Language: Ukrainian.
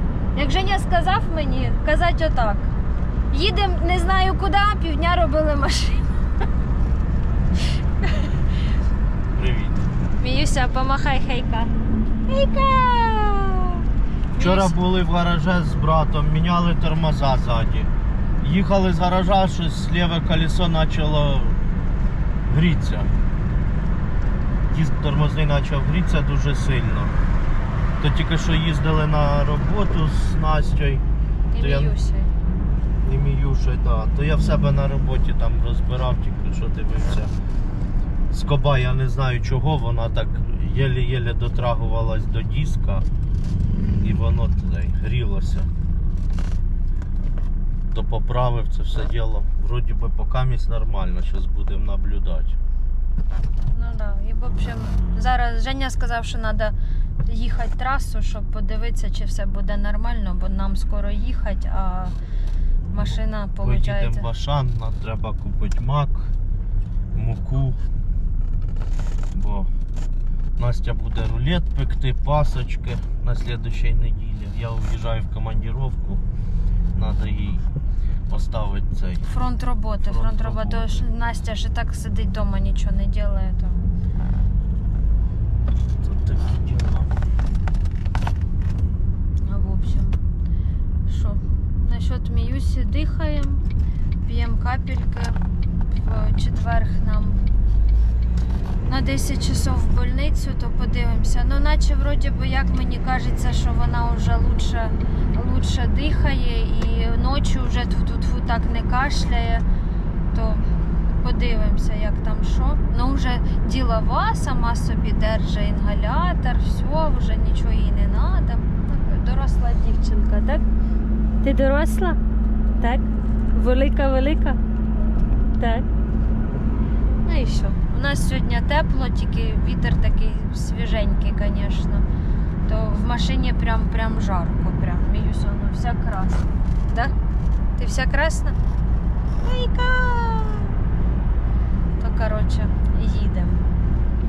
Як Женя сказав мені, казати отак. Їдемо не знаю куди, півдня робили машину. Привіт. Міюся, помахай хейка. Хейка! Вчора були в гараже з братом, міняли тормоза ззаді. Їхали з гаража, щось ліве колесо почало грітися. Диск тормозний почав грітися дуже сильно. То тільки що їздили на роботу з Настю І то я- і да. то я в себе на роботі там розбирав, тільки що дивився. Скоба, я не знаю чого, вона так єле-єле дотрагувалась до диска і воно туди грілося. То поправив це все діло. Вроді би покамість нормально, зараз будемо наблюдати. Ну да. І в общем, зараз Женя сказав, що треба їхати трасу, щоб подивитися, чи все буде нормально, бо нам скоро їхати, а машина виходить. Поїдемо в Ашан, нам треба купити мак, муку. Бо Настя буде рулет пекти, пасочки на слідущій неділі. Я уїжджаю в командировку, треба їй поставити цей. Фронт роботи, Фронт фронт, роботи. роботи. Настя ж і так сидить вдома, нічого не робить. То... Тут такі діла. А, В общем, що? Насчет Міюсі дихаємо, п'ємо капельки. В четверг нам на 10 часов в больницю, то подивимося. Ну, наче вроді би, як мені кажеться, що вона вже лучше, лучше дихає і ночі вже тфу-тфу так не кашляє, то подивимося, як там що. Ну, вже ділова, сама собі держить інгалятор, все, вже нічого їй не треба. Доросла дівчинка, так? Ти доросла? Так? Велика, велика? Так. Ну і що? У нас сьогодні тепло, тільки вітер такий свіженький, звісно. То в машині прям, прям жарко, прям. Міюся, ну вся красна. Да? Ти вся красна? Майка! То, коротше, їдемо.